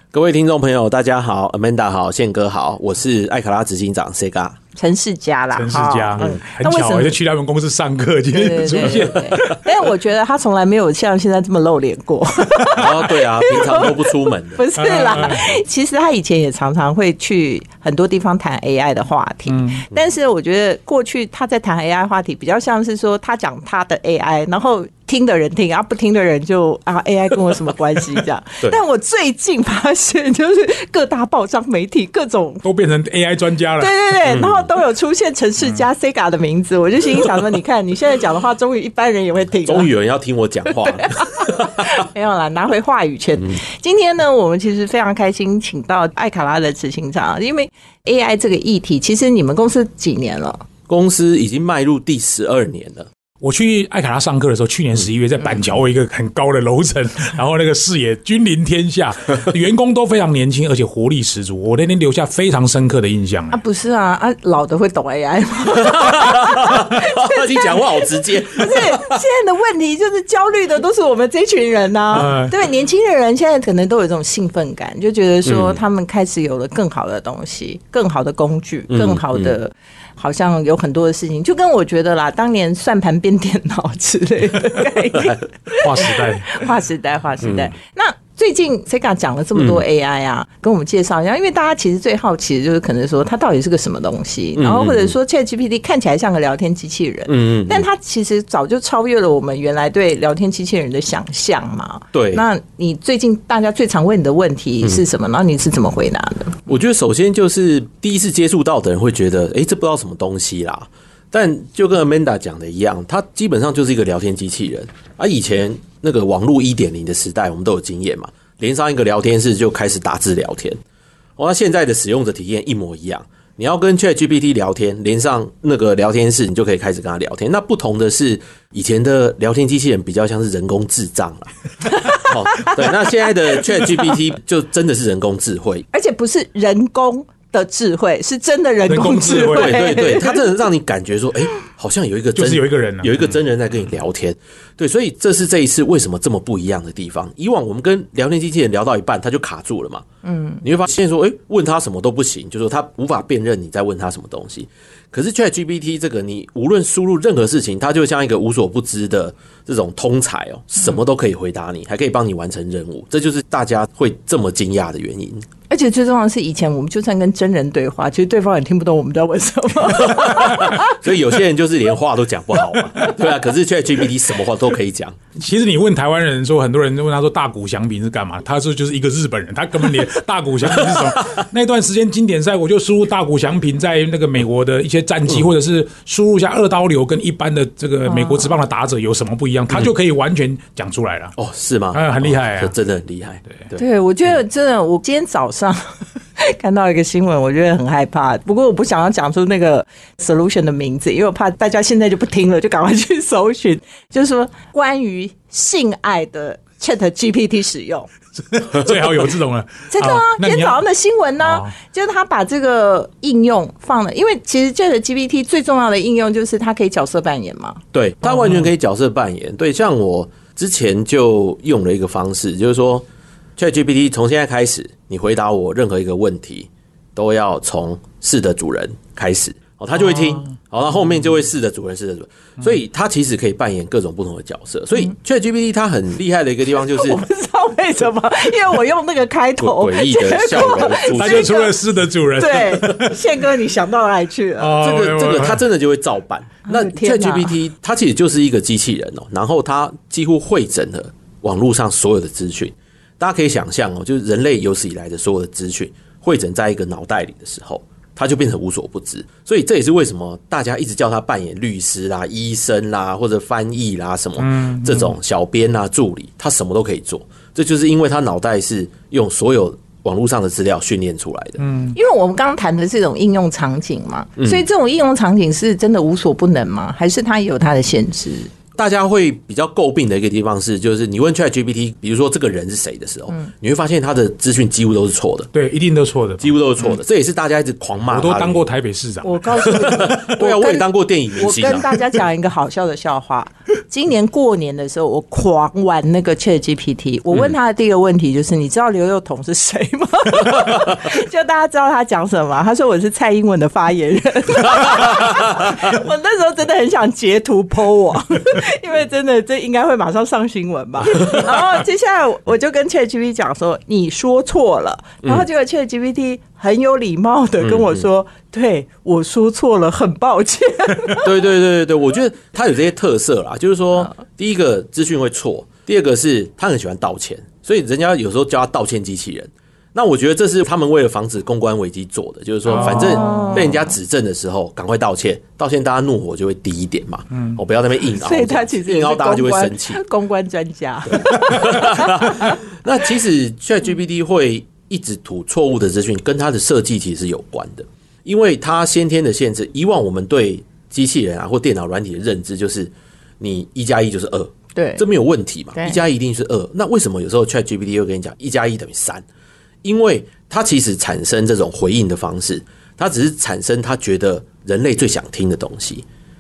各位听众朋友，大家好，Amanda 好，宪哥好，我是艾卡拉执行长 Sega。陈世家啦，陈世家，很巧，就去他们公司上课，今天出现。但是 我觉得他从来没有像现在这么露脸过。哦，对啊，平常都不出门的。不是啦，其实他以前也常常会去很多地方谈 AI 的话题。但是我觉得过去他在谈 AI 话题，比较像是说他讲他的 AI，然后。听的人听啊，不听的人就啊，AI 跟我什么关系这样？但我最近发现，就是各大报章媒体各种都变成 AI 专家了。对对对，然后都有出现城市加 Sega 的名字，我就心想说：你看你现在讲的话，终于一般人也会听，终于有人要听我讲话。没有啦，拿回话语权。今天呢，我们其实非常开心，请到艾卡拉的执行长，因为 AI 这个议题，其实你们公司几年了？公司已经迈入第十二年了。我去艾卡拉上课的时候，去年十一月在板桥一个很高的楼层，然后那个视野君临天下，员工都非常年轻，而且活力十足。我那天留下非常深刻的印象啊！不是啊啊，老的会懂 AI 吗？你讲话好直接。不是，现在的问题就是焦虑的都是我们这群人呐。对，年轻的人现在可能都有这种兴奋感，就觉得说他们开始有了更好的东西、更好的工具、更好的。好像有很多的事情，就跟我觉得啦，当年算盘变电脑之类的概念，划时代，划时代，划时代。那。最近 Sega 讲了这么多 AI 啊，跟我们介绍一下，因为大家其实最好奇的就是可能说它到底是个什么东西，然后或者说 ChatGPT 看起来像个聊天机器人，嗯嗯，但它其实早就超越了我们原来对聊天机器人的想象嘛。对，那你最近大家最常问你的问题是什么？然后你是怎么回答的？我觉得首先就是第一次接触到的人会觉得，哎，这不知道什么东西啦。但就跟 Amanda 讲的一样，它基本上就是一个聊天机器人，而以前。那个网络一点零的时代，我们都有经验嘛？连上一个聊天室就开始打字聊天。哇，现在的使用者体验一模一样。你要跟 Chat GPT 聊天，连上那个聊天室，你就可以开始跟他聊天。那不同的是，以前的聊天机器人比较像是人工智障了。哦，对，那现在的 Chat GPT 就真的是人工智慧，而且不是人工。的智慧是真的人工智慧，对对对，它真的让你感觉说，哎，好像有一个就是有一个人，有一个真人在跟你聊天，对，所以这是这一次为什么这么不一样的地方。以往我们跟聊天机器人聊到一半，他就卡住了嘛，嗯，你会发现说，哎，问他什么都不行，就说他无法辨认你在问他什么东西。可是 Chat GPT 这个，你无论输入任何事情，它就像一个无所不知的这种通才哦，什么都可以回答你，还可以帮你完成任务，这就是大家会这么惊讶的原因。而且最重要的是，以前我们就算跟真人对话，其实对方也听不懂我们在问什么。所以有些人就是连话都讲不好嘛，对啊。可是却在 GPT 什么话都可以讲。其实你问台湾人说，很多人问他说大谷翔平是干嘛？他说就是一个日本人，他根本连大谷翔平是什么？那段时间经典赛，我就输入大谷翔平在那个美国的一些战绩，或者是输入一下二刀流跟一般的这个美国职棒的打者有什么不一样，他就可以完全讲出来了。哦，是吗？嗯，很厉害啊，真的很厉害。对对，我觉得真的，我今天早上。看到一个新闻，我觉得很害怕。不过我不想要讲出那个 solution 的名字，因为我怕大家现在就不听了，就赶快去搜寻。就是说，关于性爱的。Chat GPT 使用。最好有这种了。真的啊，今天早上的新闻呢，就是他把这个应用放了，因为其实 Chat GPT 最重要的应用就是它可以角色扮演嘛。对，它完全可以角色扮演。对，像我之前就用了一个方式，就是说 Chat GPT 从现在开始，你回答我任何一个问题，都要从是的主人开始。哦，他就会听，好，那后面就会是的主人，是的主人，所以他其实可以扮演各种不同的角色。所以 ChatGPT 它很厉害的一个地方就是，我不知道为什么，因为我用那个开头 诡异的笑容，他就出了是的主人。对，宪哥，你想到哪里去了？这个这个，他真的就会照办。那 ChatGPT 它其实就是一个机器人哦，然后它几乎会整了网络上所有的资讯。大家可以想象哦，就是人类有史以来的所有的资讯汇整在一个脑袋里的时候。他就变成无所不知，所以这也是为什么大家一直叫他扮演律师啦、医生啦或者翻译啦什么这种小编啊、助理，他什么都可以做。这就是因为他脑袋是用所有网络上的资料训练出来的。嗯，因为我们刚刚谈的是一种应用场景嘛，所以这种应用场景是真的无所不能吗？还是它有它的限制？大家会比较诟病的一个地方是，就是你问 Chat GPT，比如说这个人是谁的时候，你会发现他的资讯几乎都是错的。对，一定都错的，几乎都是错的。这也是大家一直狂骂。我都当过台北市长，我告诉你，对啊，我也当过电影明星。我跟大家讲一个好笑的笑话。今年过年的时候，我狂玩那个 Chat GPT。我问他的第一个问题就是：你知道刘幼彤是谁吗？就大家知道他讲什么？他说我是蔡英文的发言人。我那时候真的很想截图 po 我，因为真的。这应该会马上上新闻吧？然后接下来我就跟 ChatGPT 讲说：“你说错了。”然后结果 ChatGPT 很有礼貌的跟我说：“对我说错了，很抱歉。”对对对对对，我觉得他有这些特色啦，就是说，第一个资讯会错，第二个是他很喜欢道歉，所以人家有时候叫他道歉机器人。那我觉得这是他们为了防止公关危机做的，就是说，反正被人家指证的时候，赶快道歉，道歉大家怒火就会低一点嘛。嗯，我不要那边硬熬，所以他其实硬熬大家就会生气。公关专家。那其实 ChatGPT 会一直吐错误的资讯，跟它的设计其实是有关的，因为它先天的限制。以往我们对机器人啊或电脑软体的认知就是，你一加一就是二，对，这没有问题嘛？一加一定是二。那为什么有时候 ChatGPT 会跟你讲一加一等于三？因为他其实产生这种回应的方式，他只是产生他觉得人类最想听的东西。